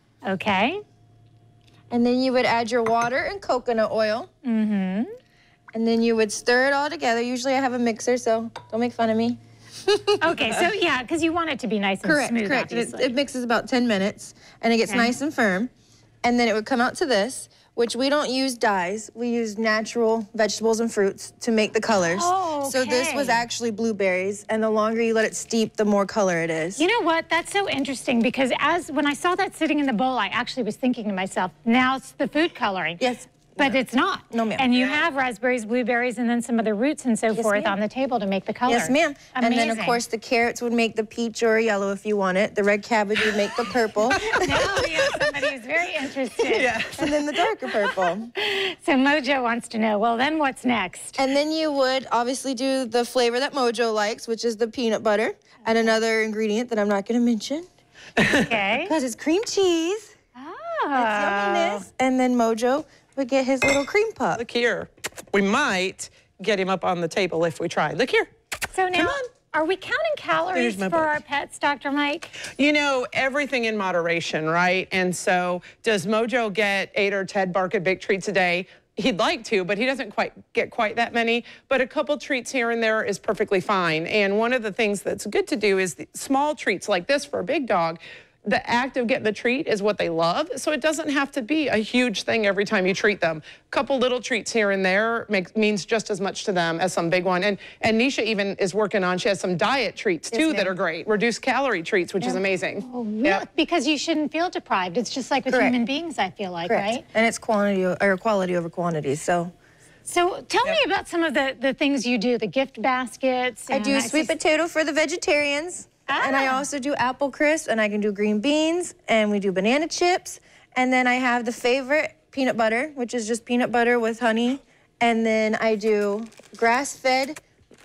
Okay. And then you would add your water and coconut oil. Mm-hmm. And then you would stir it all together. Usually I have a mixer, so don't make fun of me. okay, so yeah, because you want it to be nice and correct, smooth, Correct, correct. It, it, mixes about 10 minutes, and it gets okay. nice and firm. And then it would come out to this which we don't use dyes. We use natural vegetables and fruits to make the colors. Oh, okay. So this was actually blueberries, and the longer you let it steep, the more color it is. You know what? That's so interesting because as when I saw that sitting in the bowl, I actually was thinking to myself, now it's the food coloring. Yes. But no. it's not. No, ma'am. And you have raspberries, blueberries, and then some other roots and so yes, forth on the table to make the color. Yes, ma'am. And then, of course, the carrots would make the peach or yellow if you want it. The red cabbage would make the purple. now we have somebody who's very interested. Yeah. And then the darker purple. So Mojo wants to know, well, then what's next? And then you would obviously do the flavor that Mojo likes, which is the peanut butter, and another ingredient that I'm not going to mention. Okay. Because it's cream cheese. Oh. It's yumminess. And then Mojo would get his little cream puff. Look here. We might get him up on the table if we try. Look here. So now, are we counting calories for book. our pets, Dr. Mike? You know, everything in moderation, right? And so does Mojo get eight or 10 Bark and Bake treats a day? He'd like to, but he doesn't quite get quite that many. But a couple treats here and there is perfectly fine. And one of the things that's good to do is small treats like this for a big dog the act of getting the treat is what they love. So it doesn't have to be a huge thing every time you treat them. A couple little treats here and there makes, means just as much to them as some big one. And, and Nisha even is working on, she has some diet treats too yes, that are great. Reduced calorie treats, which yeah. is amazing. Oh, yeah. Because you shouldn't feel deprived. It's just like with Correct. human beings, I feel like, Correct. right? And it's quantity or quality over quantity, so. So tell yep. me about some of the, the things you do, the gift baskets. I do sweet potato for the vegetarians. Ah. And I ah. also do apple crisp, and I can do green beans, and we do banana chips. And then I have the favorite peanut butter, which is just peanut butter with honey. And then I do grass-fed